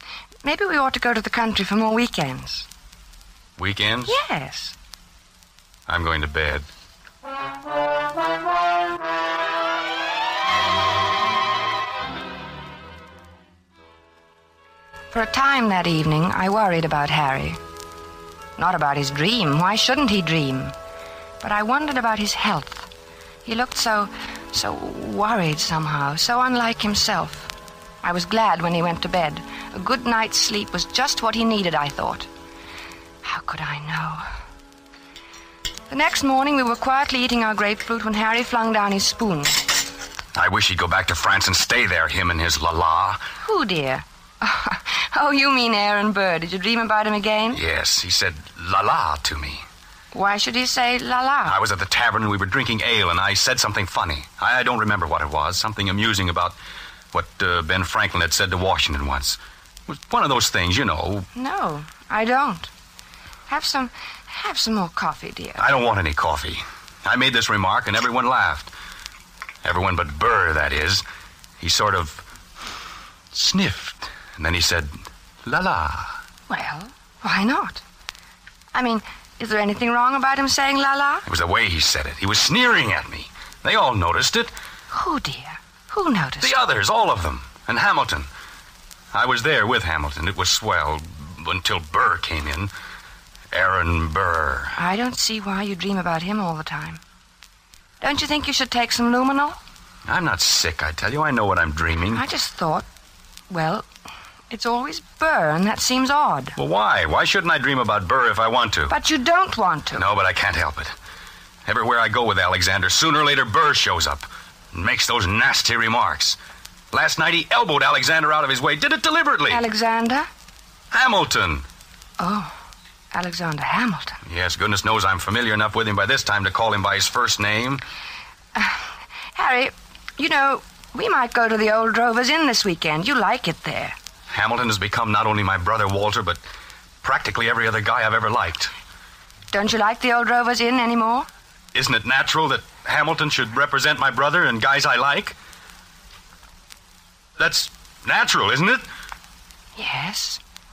Maybe we ought to go to the country for more weekends. Weekends? Yes. I'm going to bed. For a time that evening, I worried about Harry. Not about his dream. Why shouldn't he dream? But I wondered about his health. He looked so So worried somehow, so unlike himself. I was glad when he went to bed. A good night's sleep was just what he needed, I thought. How could I know? The next morning, we were quietly eating our grapefruit when Harry flung down his spoon. I wish he'd go back to France and stay there, him and his la-la. Who, dear? Oh, you mean Aaron Burr. Did you dream about him again? Yes, he said la-la to me. Why should he say la la? I was at the tavern and we were drinking ale, and I said something funny. I don't remember what it was. Something amusing about what uh, Ben Franklin had said to Washington once. Was one of those things, you know. No, I don't. Have some, have some more coffee, dear. I don't want any coffee. I made this remark, and everyone laughed. Everyone but Burr, that is. He sort of sniffed, and then he said, La la. Well, why not? I mean, is there anything wrong about him saying la la? It was the way he said it. He was sneering at me. They all noticed it. Who, dear? Who noticed? The others, all of them. And Hamilton. I was there with Hamilton. It was swell until Burr came in. Aaron Burr. I don't see why you dream about him all the time. Don't you think you should take some luminal? I'm not sick, I tell you. I know what I'm dreaming. I just thought, well, it's always Burr, and that seems odd. Well, why? Why shouldn't I dream about Burr if I want to? But you don't want to. No, but I can't help it. Everywhere I go with Alexander, sooner or later Burr shows up and makes those nasty remarks. Last night he elbowed Alexander out of his way, did it deliberately. Alexander? Hamilton. Oh, Alexander Hamilton. Yes, goodness knows I'm familiar enough with him by this time to call him by his first name. Uh, Harry, you know, we might go to the old Drovers Inn this weekend. You like it there. Hamilton has become not only my brother Walter, but practically every other guy I've ever liked. Don't you like the old Drovers Inn anymore? Isn't it natural that Hamilton should represent my brother and guys I like? That's natural, isn't it? Yes,